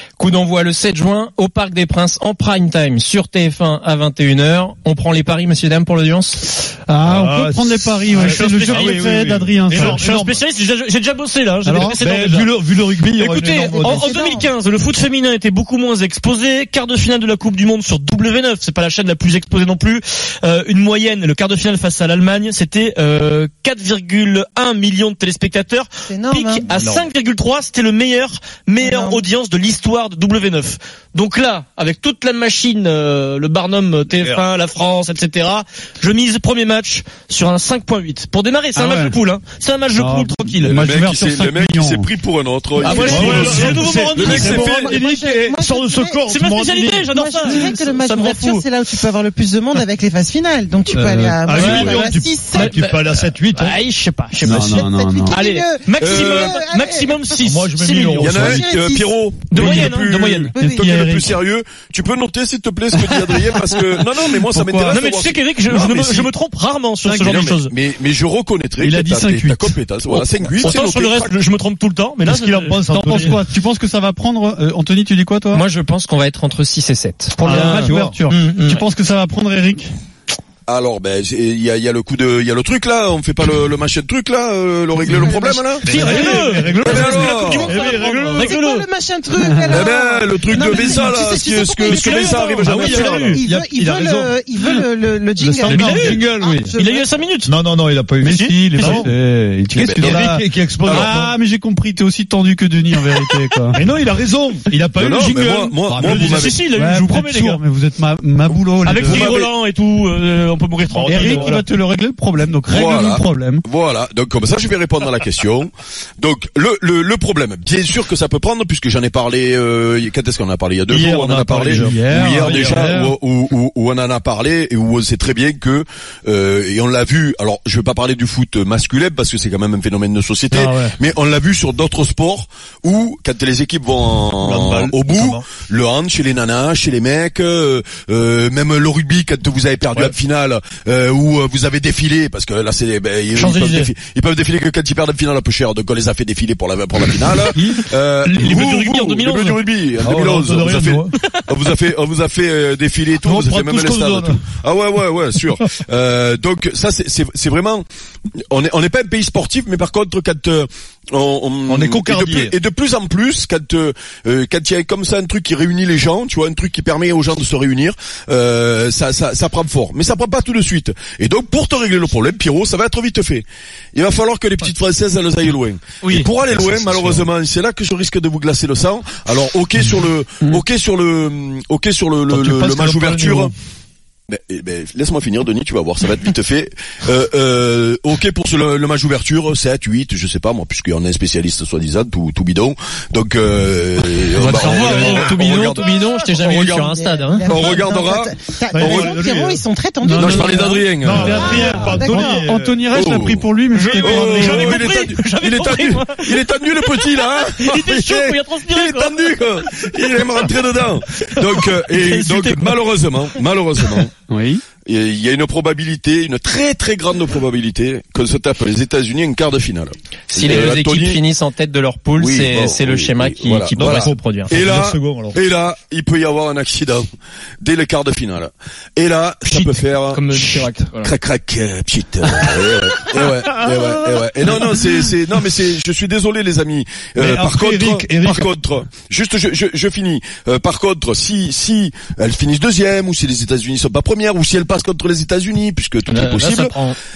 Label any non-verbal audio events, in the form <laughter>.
Coup d'envoi le 7 juin au Parc des Princes en prime time sur TF1 à 21h. On prend les paris, messieurs dames, pour l'audience Ah, on peut prendre les paris, ouais. C'est Ah le jeu Ah préféré d'Adrien. Et ça. genre, Je suis un spécialiste, j'ai j'ai déjà bossé là. j'ai Alors, des précédents ben, déjà. vu le- vu le rugby, il y aura une Écoutez, énorme en, en déception. 2015, le foot féminin était beaucoup moins exposé. Quart de finale de la Coupe du Monde sur W9, c'est pas la chaîne la plus exposée non plus. Euh, une moyenne, le quart de finale face à l'Allemagne, c'était euh, 4,1 millions de téléspectateurs. Pic hein. à 5,3, c'était le meilleur, meilleure audience de l'histoire de W9. Donc là, avec toute la machine, euh, le Barnum, TF1, la France, etc. Je mise premier match sur un 5,8. Pour démarrer, c'est Ah un match ouais. de poule. Hein. C'est un match de Ah, poule tranquille. Le mec, il s'est- le mec, il s'est pris pour un autre. Ah, Il moi, fait- je- Ouais, je- ouais, je- ouais, je- c'est- hein. je- Le mec, je- c'est je- fait. je- Sors de ce corps, C'est ma spécialité, j'adore ça. Je dirais que le match Ça me rend d'ouverture, fou. c'est là où tu peux avoir le plus de monde avec les phases finales. Donc tu peux Euh, aller à, ah moi, je oui, peux oui, aller à tu- 6, bah, Ah, 7. tu peux aller à 7, hein. 8. je sais pas, je sais pas. Non, non, non, non. Allez, Euh, maximum, maximum 6. Moi, je mets 1000 euros. Il y en a un, euh, Pierrot. De toi qui moyenne, est le hein, de plus- moyenne. Toi qui es le plus sérieux, tu peux noter, s'il te plaît, ce que dit Adrien, parce que, non, non, mais moi, ça m'intéresse. Non, mais de tu voir sais si- qu'Éric, je, Non, je mais me, si. je me trompe rarement sur ce Mais genre non, de mais- choses. Mais, mais je reconnaîtrai Il que a dit t'as- 5-8. t'as compétence. Voilà, 5-8, c'est Pourtant, sur le noté. reste, je me trompe tout le temps, mais là, Qu'est-ce qu'il en pense, T'en Anthony penses quoi Tu penses que ça va prendre euh, Anthony, tu dis quoi toi Moi, je pense qu'on va être entre 6 et 7. Pour le Ah, match tu vois. d'ouverture. Hmm. Mm, mm. Tu penses que ça va prendre Eric Alors, ben, j'ai- il y a, il y a le coup de, il y a le truc là, on fait pas le, le machin de truc là, euh, le régler le problème là. Si, réglez-le. Mais Réglez-le, parce que la alors Coupe du Monde, ça va prendre. C'est Réglez-le. quoi le machin truc Eh alors ben, le truc Non, de mais Bessa tu sais- là, tu ce sais que, ce pourquoi que, il ce que est Bessa là arrive jamais à Ah oui, faire il là. a- il veut- il veut le- Il veut le- le le jingle. standard. Ah, Il a eu. Jingle, oui. je- Il a eu 5 minutes. Non, non, non, il a pas eu. Mais si, il est Ah bon passé. Qu'est-ce qu'il a dit Eh, qui- qui expose Ah, mais j'ai compris, t'es aussi tendu que Denis en vérité, quoi. Mais non, il a raison. Il a pas Non, eu le non, mais jingle. moi- moi- Ah, moi, mais vous il- m'avez- Si, si, il a eu, Ouais, je vous vous promets, êtes les sourds, gars. Mais vous êtes ma, ma boulot, les Avec deux. Thierry Roland et tout, euh, on peut mourir tranquille. Eric, il va te le régler le problème, donc règle Voilà. le problème. Voilà, donc comme ça je vais répondre à la question. Donc le, le, le problème, bien sûr que ça peut prendre puisque j'en ai parlé, euh, quand est-ce qu'on en a parlé Il y a deux Hier, jours, on en a parlé, déjà. ou hier, Hier, déjà, hier. Où, où- où on en a parlé et où on sait très bien que, euh, et on l'a vu, alors je vais pas parler du foot masculin parce que c'est quand même un phénomène de société, Ah ouais. mais on l'a vu sur d'autres sports où quand les équipes vont en- L'handball, au bout, notamment. le hand chez les nanas, chez les mecs, euh, euh, même le rugby quand vous avez perdu la finale, euh, où euh, vous avez défilé, parce que là c'est... ben, ils- ils peuvent Champs-Élysées. défi- ils peuvent défiler que quand ils perdent la finale un peu cher, donc on les a fait défiler pour la, pour <laughs> la finale. Euh, Les vous, Bleus du rugby vous, en les Bleus 2011. du rugby en Ah, on 2011. entend On vous a rien, fait, nous, on vous a fait, on vous a fait euh, défiler et tout, Nous, on vous avez prend fait même tout ce les qu'on nous stades et donne. tout. Ah ouais, ouais, <laughs> ouais, sûr. euh, donc ça c'est, c'est, c'est vraiment, on est, on n'est pas un pays sportif, mais par contre quand euh, on, On est et de cocardier. plus- Et, de plus en plus, quand euh, euh, quand il y a comme ça un truc qui réunit les gens, tu vois, un truc qui permet aux gens de se réunir, euh, ça, ça ça prend fort. Mais ça prend pas tout de suite. Et donc pour te régler le problème, Pierrot, ça va être vite fait. Il va falloir que les petites françaises elles aillent loin. Oui. Et pour aller loin, malheureusement, c'est là que je risque de vous glacer le sang. Alors ok sur le ok sur le ok sur le le, tu le- passes le match le ouverture. Pologne, Ben, eh ben, laisse-moi finir, Denis, tu vas voir, ça va être vite fait. Euh, euh, ok pour ce- le, le match ouverture, 7, 8, je sais pas moi, puisqu'il y en a un spécialiste soi-disant, tout, tout bidon. Donc, euh, On va te bah, faire on- voir, on- hein. tout on mignon, regarde- tout mignon, je t'ai jamais on vu regarde- sur un stade. On Hein. regardera. T'as On raison, regarde- Pierrot, ils sont très tendus. Non, je parlais d'Adrien. Non, Euh, Adrien, pas d'accord. Tony. Anthony Reich l'a oh. pris pour lui, mais je, Oh, compris, j'avais il est compris, tendu, j'avais il est compris, tendu, moi. il est tendu le petit là. hein. Il était chaud, il a transpiré, Il est quoi. tendu, quoi. Il aime rentrer dedans. Donc, euh, Il a et donc insulté, quoi. malheureusement, malheureusement, Oui. Et il y a une probabilité, une très très grande probabilité qu'on se tape les États-Unis en quart de finale. Si Euh, les deux Anthony- équipes finissent en tête de leur poule, Oui, c'est bon, c'est le oui, schéma oui, qui, voilà, qui pourrait voilà. se produire. Et là, Deux secondes, alors. et là, il peut y avoir un accident dès le quart de finale. Et là, ça peut faire Comme Chirac. voilà. crac crac euh, pchit. Euh, et ouais, et ouais, et ouais, et ouais. Et non non, c'est c'est non mais c'est je suis désolé les amis. Euh, Mais par après, contre, Eric, Eric- par contre, juste je je, je finis. Euh, par contre, si si elles finissent deuxième ou si les États-Unis sont pas premières ou si elles passent contre les États-Unis puisque tout Là, est là, possible. ça prend-